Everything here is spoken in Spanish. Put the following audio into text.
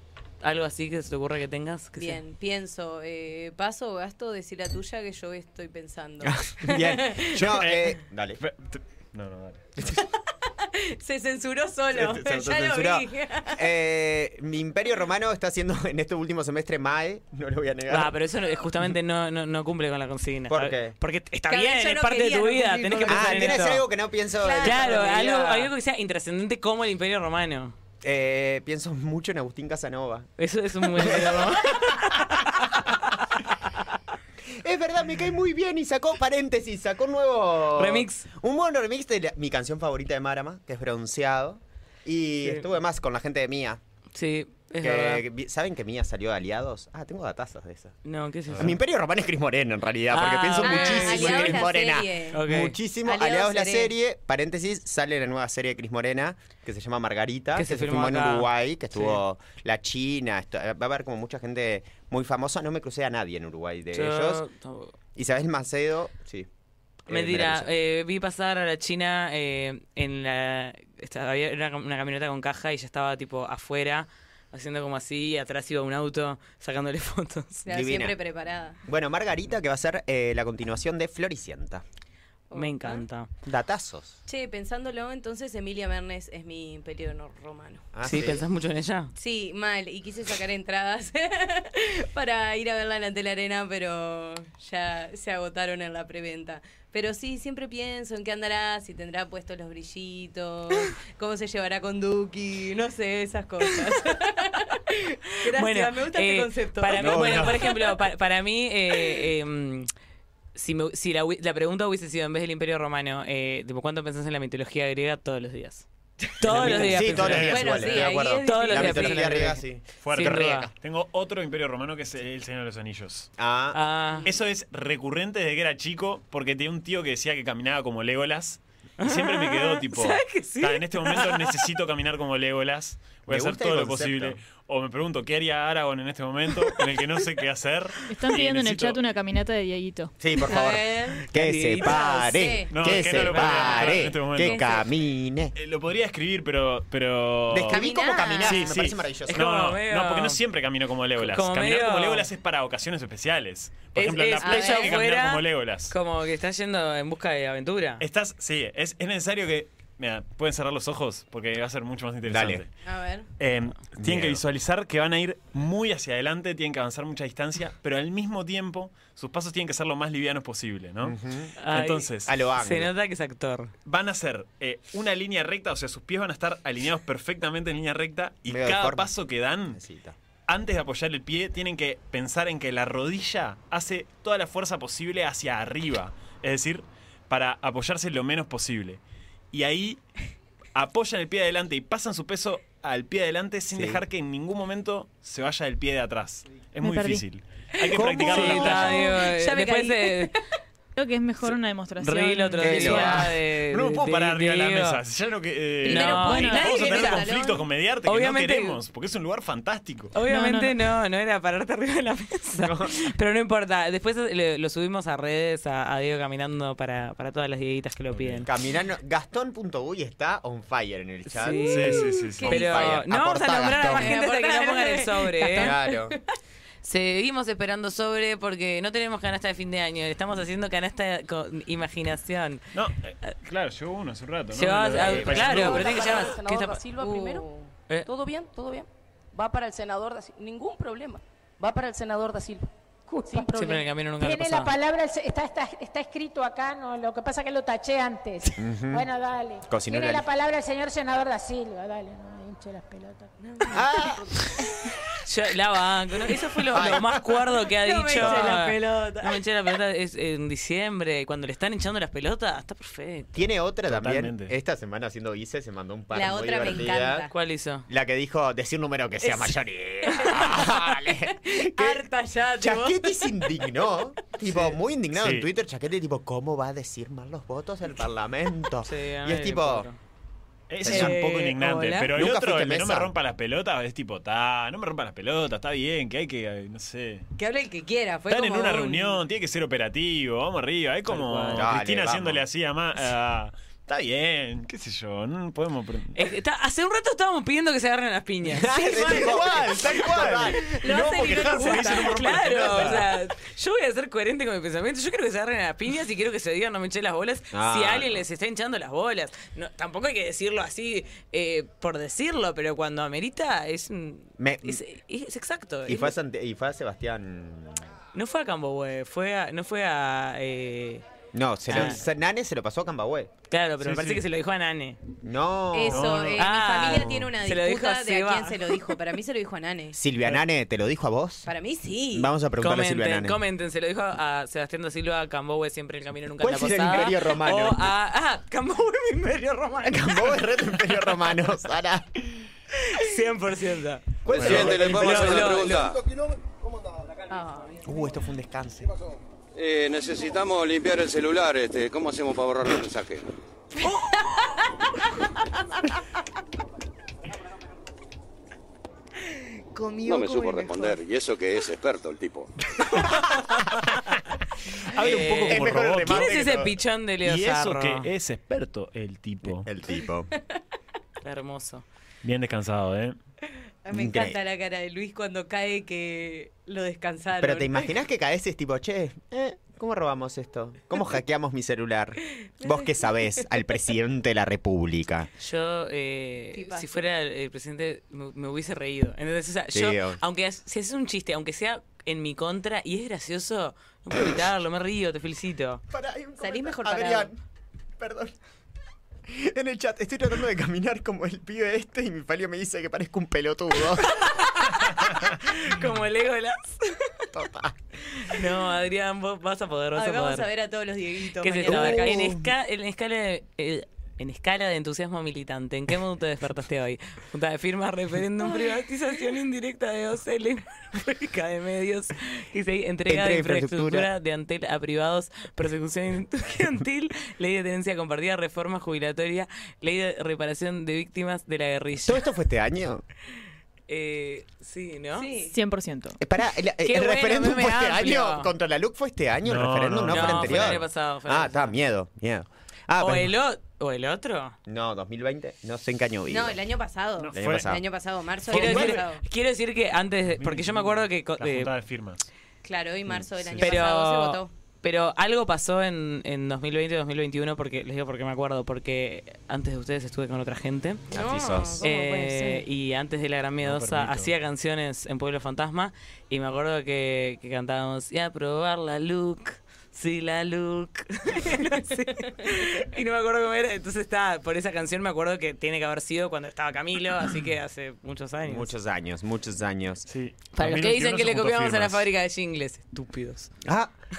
algo así que se te ocurra que tengas. que sé. bien, pienso. eh, paso o gasto, decir la tuya que yo estoy pensando. Bien. No, eh, eh, dale. Fe- te- No, no, dale. Se censuró solo. Se- se ya autocensuró. lo vi. Eh, mi imperio romano está haciendo en este último semestre mal, no lo voy a negar. Ah, pero eso no- justamente no, no, no cumple con la consigna. ¿Por Está- qué? Porque está Claro, bien, yo es no parte de quería tu no vida. cumplir Tenés con que la pensar Ah, en tenés esto. algo que no pienso. Claro. dentro de Claro, mi algo, vida. algo que sea intrascendente como el Imperio Romano. Eh, pienso mucho en Agustín Casanova. Eso es un buen Imperio Romano. Es verdad, me cae muy bien y sacó paréntesis, sacó un nuevo Remix. Un buen remix de la- mi canción favorita de Marama, que es Bronceado. Y Sí. estuve más con la gente de Mía. Sí. Es Que- verdad. vi- ¿Saben que Mía salió de Aliados? Ah, tengo datazas de esa. No, ¿qué es eso? Mi imperio romano es Cris Morena, en realidad, porque Ah, pienso ok. muchísimo en Aliados Cris la Morena. serie. Ok. Muchísimo. Aliados Aliados la seré. serie, paréntesis, sale la nueva serie de Cris Morena, que se llama Margarita, Que que, se se, filmó filmó en acá. Uruguay, que estuvo la China, esto- va a haber como mucha gente muy famosa. No me crucé a nadie en Uruguay de ellos. eh, Yo- Isabel Macedo, sí. Eh, Mentira, maravillosa. eh, vi pasar a la China eh, en la. estaba- había una, cam- una camioneta con caja y ya estaba tipo afuera, haciendo como así, y atrás iba un auto sacándole fotos. Claro, Divina. siempre preparada. Bueno, Margarita, que va a ser eh, la continuación de Floricienta. Me Opa. encanta. Datazos. Che, pensándolo, entonces Emilia Mernes es mi imperio no- romano. Ah, ¿Sí? ¿Pensás mucho en ella? Sí, mal, y quise sacar entradas para ir a verla en la telarena, pero ya se agotaron en la preventa. Pero sí, siempre pienso en qué andará, si tendrá puestos los brillitos, cómo se llevará con Duki, no sé, esas cosas. Gracias, me gusta eh, este concepto. Para mí, No, bueno, no. por ejemplo, para, para mí, eh, eh, mm, si, me- si la, hu- la pregunta hubiese sido en vez del Imperio Romano, eh, tipo, ¿cuánto pensás en la mitología griega todos los días? Todos los días. Sí, pensás todos los en- días Bueno, iguales, sí, estoy de ahí acuerdo. es Todos los la días mitología pensás en griega, la sí. Fuerte. Sin duda. Tengo otro imperio romano que es el Señor de los Anillos. Ah, Ah, Eso es recurrente desde que era chico, porque tenía un tío que decía que caminaba como Legolas. Y siempre me quedó tipo. ¿Sabes que sí? "Ta, En este momento necesito caminar como Legolas. Voy a Me hacer gusta todo el lo concepto. posible. O me pregunto, ¿qué haría Aragorn en este momento en el que no sé qué hacer? Están Y pidiendo en el necesito- chat una caminata de Dieguito. Sí, por A favor. ver. Que se Sí. pare, Sí. No, que es que se no lo podría mostrar en pare, este momento. que camine. Eh, lo podría escribir, pero. pero... Describí cómo caminás, Oh. Sí, me sí. parece maravilloso. Es no, como no, medio- no, porque no siempre camino como Legolas. Como caminar como medio- Legolas es para ocasiones especiales. Por Es- ejemplo, en la es playa hay que playa caminar afuera, como Legolas. como que estás yendo en busca de aventura. Estás, sí, es, es necesario que. Mira, pueden cerrar los ojos porque va a ser mucho más interesante. Dale. A ver. Eh, tienen que Miedo. visualizar que van a ir muy hacia adelante, tienen que avanzar mucha distancia, pero al mismo tiempo sus pasos tienen que ser lo más livianos posible, ¿no? Ay, Entonces, A lo hago. se nota que es actor. van a ser eh, una línea recta, o sea, sus pies van a estar alineados perfectamente en línea recta y Medio cada deforme. paso que dan, antes de apoyar el pie, tienen que pensar en que la rodilla hace toda la fuerza posible hacia arriba. Es decir, para apoyarse lo menos posible. Y ahí apoyan el pie adelante y pasan su peso al pie adelante sin Sí. dejar que en ningún momento se vaya el pie de atrás. Es muy perdí. difícil. Hay que ¿Cómo? practicarlo en Sí, la está, playa. digo, Ya me después caí. eh, Creo que es mejor una demostración. reel otro Qué día loco. de- No me puedo de- parar arriba de la Diego. mesa. Ya lo que, eh, Primero, No, bueno, no, nadie vamos a que tener meta el conflictos talón. con mediarte Obviamente- que no queremos, porque es un lugar fantástico. Obviamente No, no no, era pararte arriba de la mesa. Pero no importa. Después eh, le- lo subimos a redes a, a Diego caminando para, para todas las dieguitas que lo piden. Caminando. Gastón.uy está on fire en el chat. Sí. Sí, sí, sí. sí. Qué Pero Fire. no vamos a Aportá, nombrar a Gastón. más gente hasta que no Aportá. pongan el sobre. ¿eh? Claro. Seguimos esperando sobre porque no tenemos canasta de fin de año. Le estamos haciendo canasta con imaginación. No, eh, claro, llegó uno hace un rato. ¿no? eh, Llevabas- Lo de- ah, Payasandu. claro, pero tiene Para que el llevar- ¿qué senador está pa- da Silva Uh, primero. Eh, ¿Todo bien? ¿Todo bien? Va para el senador da Silva. Ningún problema. Va para el senador da Silva. Sin Siempre en el problema. camino nunca le Tiene la pasaba. palabra, el se- está, está, está escrito acá, no, lo que pasa es que lo taché antes. Bueno, dale. Cocinó Tiene la la lista. palabra el señor senador da Silva, dale, no hinche las pelotas. Ah, Yo la banco. ¿no? Eso fue lo, Ay. lo más cuerdo que ha No me dicho. hinches las No me hinché la pelota. Es en diciembre, cuando le están hinchando las pelotas, está perfecto. Tiene otra también. Totalmente. Esta semana haciendo guise se mandó un par La muy otra me divertida. encanta. ¿Cuál hizo? La que dijo decir número que sea Es- mayoría. Dale. Que Harta ya, tipo. Chaquete se indignó, tipo, muy indignado Sí. en Twitter, Chaquete, tipo, ¿cómo va a decir mal los votos el Parlamento? Sí, a y nadie es le tipo, importa. Ese es un poco Eh, indignante, hola. pero el Nunca otro, fuiste el de no me mesa. rompa las pelotas, es tipo, ta, no me rompa las pelotas, está bien, que hay que, eh, no sé. Que hable el que quiera. Fue Están en como una un- reunión, tiene que ser operativo, vamos arriba. Es como Tal cual. Dale, Cristina vamos. haciéndole así a más. a- Está bien, qué sé yo, no podemos. pre- Eh, está- hace un rato estábamos pidiendo que se agarren las piñas. tal cual, tal cual. Y no hacen vamos a y no quejarse, les gusta. dice, no me rompa las Claro, pelotas. o sea, yo voy a ser coherente con mi pensamiento. Yo quiero que se agarren a las piñas y quiero que se digan no me hinché las bolas Ah, si a alguien no. les está hinchando las bolas. No, tampoco hay que decirlo así eh, por decirlo, pero cuando amerita es, un- Me- es, es exacto. Mm. Y Es fue, a lo- Sante- y fue a Sebastián. No fue a Cambowe, fue a, no fue a... eh, No, se lo, Ah. se- Nane se lo pasó a Cambahue. claro, pero Sí, me parece sí. que se lo dijo a Nane. No. Eso, No, no. eh, Ah, mi familia tiene una se lo dijo a disputa de a Seba. quién se lo dijo. Para mí se lo dijo a Nane. Silvia Nane, ¿te lo dijo a vos? Para mí sí. Vamos a preguntarle a Silvia Comenten, Nane. comenten, se lo dijo a Sebastián da Silva, a Cambowe siempre el camino nunca en ¿Cuál la es el posada. imperio romano? O a, ah, Cambowe mi imperio romano. Cambahue es reto imperio romano, Sara. 100%. ¿Cuál es el Siguiente, le podemos hacer una pregunta. Ah, Uh, esto fue un descanso. Eh, necesitamos limpiar el celular, este. ¿Cómo hacemos para borrar los mensajes? Comió No me como supo el mejor. responder, y eso que es experto el tipo. Habla un poco Eh, como es mejor el robot. de ¿Quién es ese pichón de Leo Y Sarro? eso que es experto el tipo. El tipo. Hermoso. Bien descansado, ¿eh? Me encanta la cara de Luis cuando cae que lo descansaron. Pero te imaginas que caes y es tipo, che, eh, ¿cómo robamos esto? ¿Cómo hackeamos mi celular? Vos que sabés, al presidente de la República. Yo, eh, si fuera el, el presidente, me, me hubiese reído. Entonces, o sea, Sí, yo, obvio. aunque es- si haces un chiste, aunque sea en mi contra y es gracioso, no puedo evitarlo, me río, te felicito. Salís mejor Adrián, parado. perdón. En el chat, estoy tratando de caminar como el pibe este y mi palio me dice que parezco un pelotudo. Como Legolas. No, Adrián, vos vas a poder, vas Ay, a vamos poder. Uh. a ver a todos los dieguitos. ¿Qué es esto? mañana. en, este, esca- en escala de, eh, en escala de entusiasmo militante, ¿en qué modo te despertaste hoy? Junta de firmas, referéndum, privatización indirecta de OCL, política de medios, dice, entrega Entrega de de infraestructura. infraestructura de Antel a privados, persecución estudiantil, ley de tenencia compartida, reforma jubilatoria, ley de reparación de víctimas de la guerrilla. ¿Todo esto fue este año? Eh, sí, ¿no? 100%. Eh, Pará, el, el Qué bueno, referéndum meme fue este amplio. año. Contra la LUC fue este año el No, referéndum, no, no, fue el no, fue anterior. el año pasado, fue el ah, año está, miedo, miedo. Ah, o, pero- el o, o el otro. No, 2020, no sé en qué año vivo. No, el año pasado. El año fue- pasado. El año pasado, marzo del Quiero año decir, pasado. quiero decir que antes, de- porque yo me acuerdo que... co- eh, de firmas. Claro, y marzo del año pero, pasado se votó. Pero algo pasó en, en 2020-2021, porque les digo porque me acuerdo, porque antes de ustedes estuve con otra gente. Así sos. Eh, y antes de La Gran Miedosa permito. hacía canciones en Pueblo Fantasma y me acuerdo que, que cantábamos, y a probar la look. Sí, la look. No sé. y no me acuerdo cómo era. Entonces, está, por esa canción me acuerdo que tiene que haber sido cuando estaba Camilo, así que hace muchos años. Muchos años, muchos años. Para los que dicen que le copiamos a la fábrica de jingles, estúpidos. Ah,